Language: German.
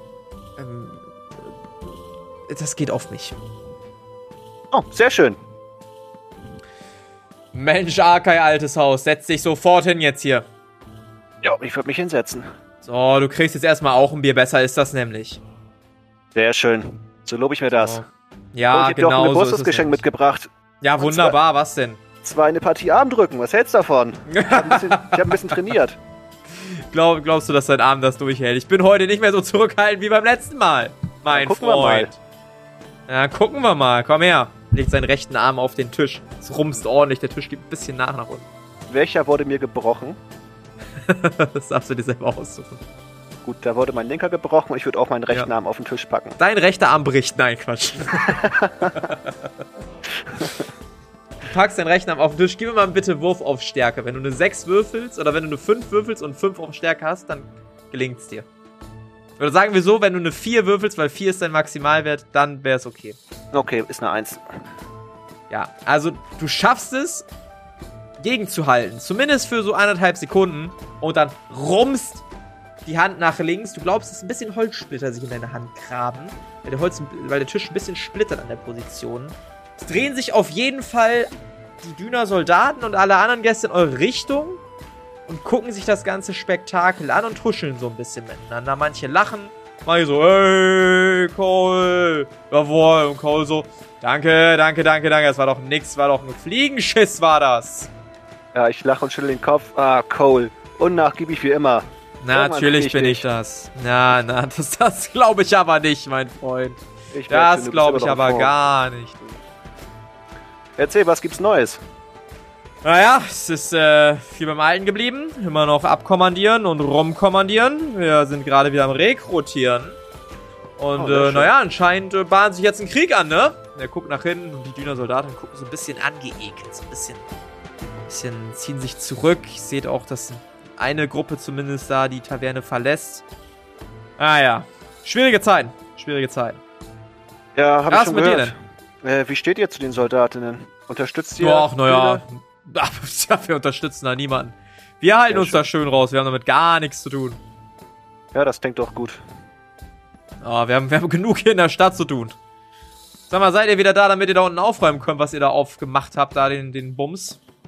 Ähm, das geht auf mich. Oh, sehr schön. Mensch, Akai, altes Haus. Setz dich sofort hin jetzt hier. Ja, ich würde mich hinsetzen. So, du kriegst jetzt erstmal auch ein Bier. Besser ist das nämlich. Sehr schön. So lobe ich mir das. So. Und Ja, ich hab dir genau auch ein so es Geburtstagsgeschenk nämlich. mitgebracht. Ja, wunderbar. Was denn? Zwar eine Partie Armdrücken. Was hältst du davon? Ich habe ein, bisschen- ich hab ein bisschen trainiert. Glaub, glaubst du, dass dein Arm das durchhält? Ich bin heute nicht mehr so zurückhaltend wie beim letzten Mal. Mein mal. Freund. Ja, gucken wir mal. Komm her. Legt seinen rechten Arm auf den Tisch. Es rumst ordentlich. Der Tisch gibt ein bisschen nach nach unten. Welcher wurde mir gebrochen? Das darfst du dir selber aussuchen. Gut, da wurde mein linker gebrochen und ich würde auch meinen rechten Arm auf den Tisch packen. Dein rechter Arm bricht. Nein, Quatsch. du packst deinen rechten Arm auf den Tisch. Gib mir mal bitte Wurf auf Stärke. Wenn du eine 6 würfelst oder wenn du eine 5 würfelst und 5 auf Stärke hast, dann gelingt's dir. Oder sagen wir so, wenn du eine 4 würfelst, weil 4 ist dein Maximalwert, dann wäre es okay. Okay, ist eine Eins. Ja, also du schaffst es, gegenzuhalten. Zumindest für so eineinhalb Sekunden. Und dann rumst die Hand nach links. Du glaubst, dass ein bisschen Holzsplitter sich in deine Hand graben. Weil der, Holz, weil der Tisch ein bisschen splittert an der Position. Es drehen sich auf jeden Fall die Düner Soldaten und alle anderen Gäste in eure Richtung. Und gucken sich das ganze Spektakel an und tuscheln so ein bisschen miteinander. Manche lachen. Manche so, hey, Cole. Jawohl. Und Cole so, Danke, danke, danke, danke. Das war doch nix, war doch ein Fliegenschiss, war das. Ja, ich lache und schüttel den Kopf. Ah, Cole. Unnachgiebig wie immer. Natürlich bin ich das. Na, na, das, das glaube ich aber nicht, mein Freund. Ich Das glaube ich aber vor. gar nicht. Erzähl, was gibt's Neues? Naja, es ist äh, viel beim Alten geblieben. Immer noch abkommandieren und rumkommandieren. Wir sind gerade wieder am Rekrutieren. Und Oh, äh, naja, anscheinend äh, bahnt sich jetzt ein Krieg an, ne? Er guckt nach hinten und die Düner Soldaten gucken so ein bisschen angeekelt, so ein bisschen, bisschen ziehen sich zurück. Ich sehe auch, dass eine Gruppe zumindest da die Taverne verlässt. Ah ja, schwierige Zeiten, schwierige Zeiten. Ja, hab ich Was schon mit dir gehört. Äh, wie steht ihr zu den Soldatinnen? Unterstützt ihr? Ach, naja. Ja, wir unterstützen da niemanden. Wir halten Sehr uns da schön raus. Wir haben damit gar nichts zu tun. Ja, das klingt doch gut. Ah, wir, haben, wir haben genug hier in der Stadt zu tun. Sag mal, seid ihr wieder da, damit ihr da unten aufräumen könnt, was ihr da aufgemacht habt, da den, den Bums?